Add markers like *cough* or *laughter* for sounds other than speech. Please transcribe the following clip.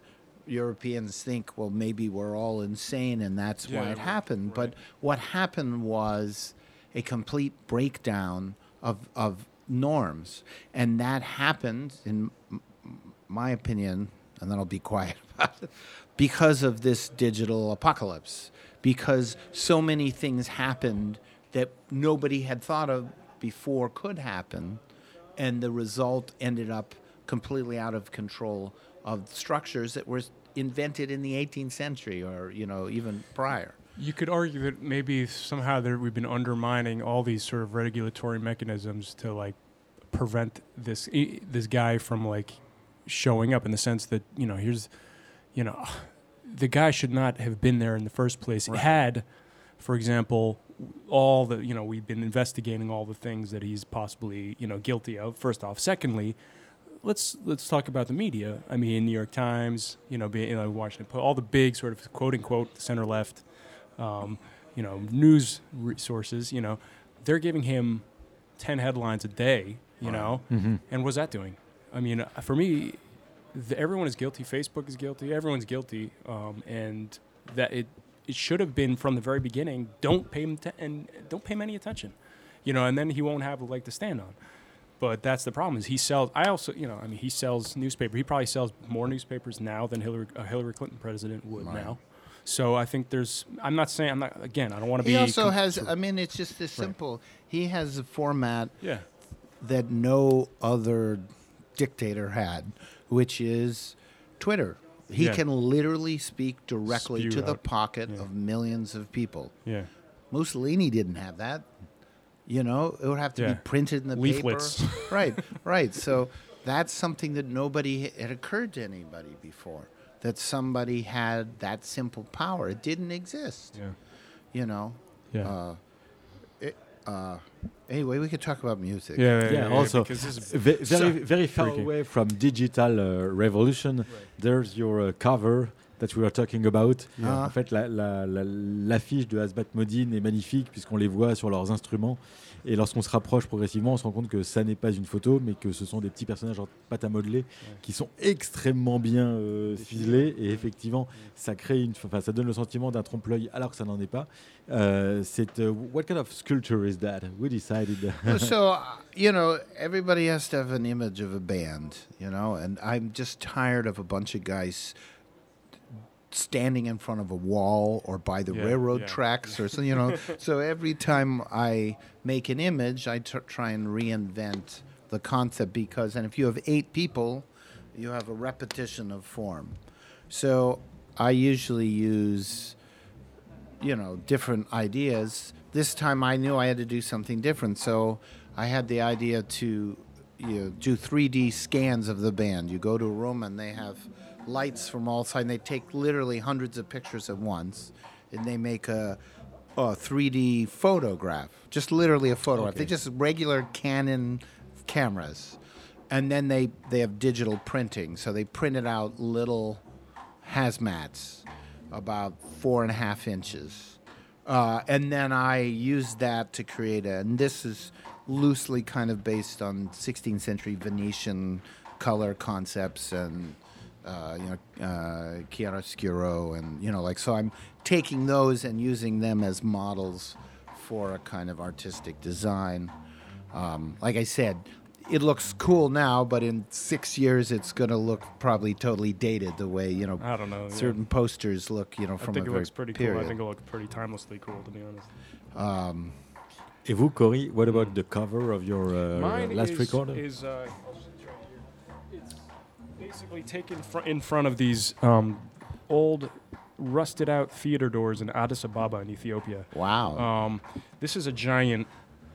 Europeans think, well, maybe we're all insane and that's why it happened. But what happened was a complete breakdown of, of norms. And that happened, in my opinion, and then I'll be quiet *laughs* about it, because of this digital apocalypse. Because so many things happened that nobody had thought of before could happen and the result ended up completely out of control of structures that were invented in the 18th century or you know even prior You could argue that maybe somehow there, we've been undermining all these sort of regulatory mechanisms to like prevent this this guy from like showing up in the sense that you know here's you know *sighs* the guy should not have been there in the first place. Had, for example, all the you know we've been investigating all the things that he's possibly you know guilty of. First off, secondly, let's let's talk about the media. I mean, New York Times, you know, being, you know Washington Post, all the big sort of quote unquote center left, um, you know, news resources. You know, they're giving him ten headlines a day. You know, Mhm. and what's that doing? I mean, uh, for me, the, everyone is guilty. Facebook is guilty. Everyone's guilty, um, and that it it should have been from the very beginning. Don't pay him te- and don't pay him any attention, you know, and then he won't have a leg to stand on. But that's the problem is he sells. I also, you know, I mean, he sells newspaper. He probably sells more newspapers now than Hillary a Hillary Clinton president would Right. now. So I think there's. I'm not saying. I'm not. Again, I don't want to be. he also com- has i mean it's just this simple he has a format Yeah. that no other dictator had which is twitter he Yeah. can literally speak directly Spew to the pocket Yeah. of millions of people Yeah. Mussolini didn't have that. You know, it would have to Yeah. be printed in the Leaflets. paper. right, right. So that's something that nobody had occurred to anybody before. That somebody had that simple power. It didn't exist. Yeah. You know? Yeah. Uh, it, uh, anyway, we could talk about music. yeah, yeah, Yeah, also because this is ve- very very far freaky. away from digital uh, revolution. There's your uh, cover that we were talking about. Yeah. En fait, la- la- la- l'affiche de Asbat Modine est magnifique puisqu'on les voit sur leurs instruments. Et lorsqu'on se rapproche progressivement, on se rend compte que ça n'est pas une photo, mais que ce sont des petits personnages en pâte à modeler qui sont extrêmement bien euh, ficelés. Et effectivement, ça crée une, enfin, ça donne le sentiment d'un trompe-l'œil alors que ça n'en est pas. Euh, c'est euh, what kind of sculpture is that? We decided. so *laughs* uh, you know everybody has to have an image of a band you know and i'm just tired of a bunch of guys standing in front of a wall or by the Yeah, railroad yeah. tracks or so you know *laughs* so every time i make an image i t- try and reinvent the concept because and if you have eight people you have a repetition of form so i usually use you know, different ideas. This time I knew I had to do something different, so I had the idea to you know, do 3D scans of the band. You go to a room and they have lights from all sides. And they take literally hundreds of pictures at once, and they make a, a 3D photograph, just literally a photograph. They Okay. just regular Canon cameras, and then they they have digital printing, so they printed out little hazmats about four and a half inches. Uh, and then I used that to create a, and this is loosely kind of based on 16th century Venetian color concepts and, uh, you know, uh, chiaroscuro and, you know, like, so I'm taking those and using them as models for a kind of artistic design. Um, like I said, it looks cool now, but in six years, it's going to look probably totally dated the way, you know, I don't know. yeah. certain posters look, you know, from I from think a it very looks pretty period. cool. I think it looks pretty timelessly cool, to be honest. um, Et vous, Cory, what about the cover of your uh, Mine last is, record? is uh, it's basically taken fr- in front of these um, old, rusted out theater doors in Addis Ababa in Ethiopia. wow. Um, this is a giant